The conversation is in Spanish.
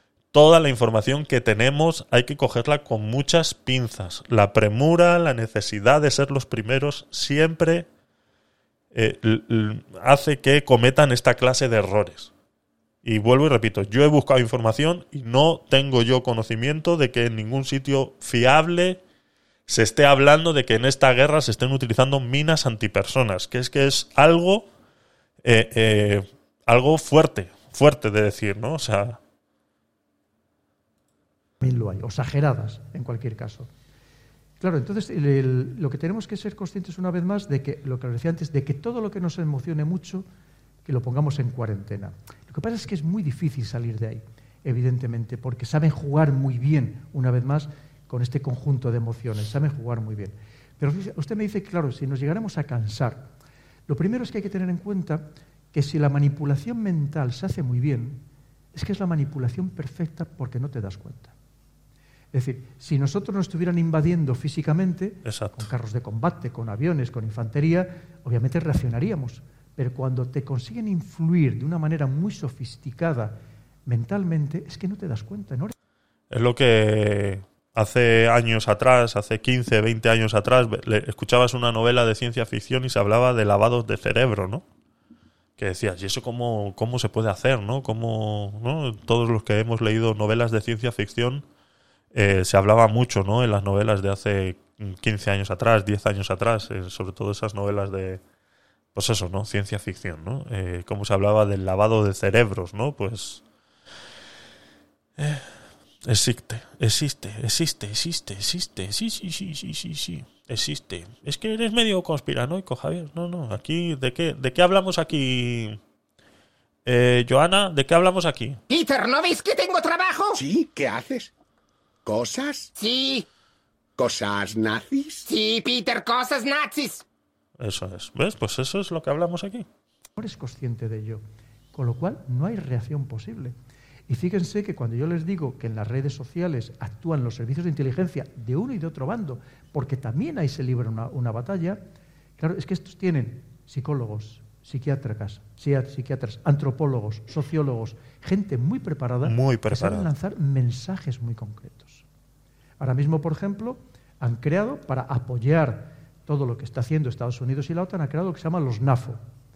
toda la información que tenemos hay que cogerla con muchas pinzas. La premura, la necesidad de ser los primeros, siempre eh, hace que cometan esta clase de errores. Y vuelvo y repito, yo he buscado información y no tengo yo conocimiento de que en ningún sitio fiable se esté hablando de que en esta guerra se estén utilizando minas antipersonas, que es que es algo, eh, eh, algo fuerte, fuerte de decir, ¿no? O sea, lo hay, exageradas en cualquier caso. Claro, entonces lo que tenemos que ser conscientes una vez más de que, lo que decía antes, de que todo lo que nos emocione mucho, que lo pongamos en cuarentena. Lo que pasa es que es muy difícil salir de ahí, evidentemente, porque saben jugar muy bien, una vez más, con este conjunto de emociones, saben jugar muy bien. Pero usted me dice, claro, si nos llegáramos a cansar, lo primero es que hay que tener en cuenta que si la manipulación mental se hace muy bien, es que es la manipulación perfecta porque no te das cuenta. Es decir, si nosotros nos estuvieran invadiendo físicamente, Exacto. con carros de combate, con aviones, con infantería, obviamente reaccionaríamos. Pero cuando te consiguen influir de una manera muy sofisticada mentalmente, es que no te das cuenta. ¿no? es lo que hace años atrás, hace 15, 20 años atrás, escuchabas una novela de ciencia ficción y se hablaba de lavados de cerebro, ¿no? Que decías, ¿y eso cómo, cómo se puede hacer, no? ¿Cómo, no? Todos los que hemos leído novelas de ciencia ficción eh, se hablaba mucho, ¿no? En las novelas de hace 15 años atrás, 10 años atrás, eh, sobre todo esas novelas de, pues eso, ¿no? Ciencia ficción, ¿no? Eh, como se hablaba del lavado de cerebros, ¿no? Pues eh, existe, existe, existe, existe, existe, sí, sí, sí, sí, sí, sí, existe. Es que eres medio conspiranoico, Javier. No, no, aquí, ¿de qué, de qué hablamos aquí? Eh, Joana, ¿de qué hablamos aquí? Peter, ¿no veis que tengo trabajo? Sí, ¿qué haces? ¿Cosas? Sí, ¿Cosas nazis? sí, Peter, cosas nazis. Eso es, ¿ves? Pues eso es lo que hablamos aquí. No eres consciente de ello. Con lo cual, no hay reacción posible. Y fíjense que cuando yo les digo que en las redes sociales actúan los servicios de inteligencia de uno y de otro bando, porque también ahí se libra una, una batalla, claro, es que estos tienen psicólogos, psiquiatras, psiat- psiquiatras, antropólogos, sociólogos, gente muy preparada, Muy que saben preparada. lanzar mensajes muy concretos. Ahora mismo, por ejemplo, han creado, para apoyar todo lo que está haciendo Estados Unidos y la OTAN, han creado lo que se llama los NAFO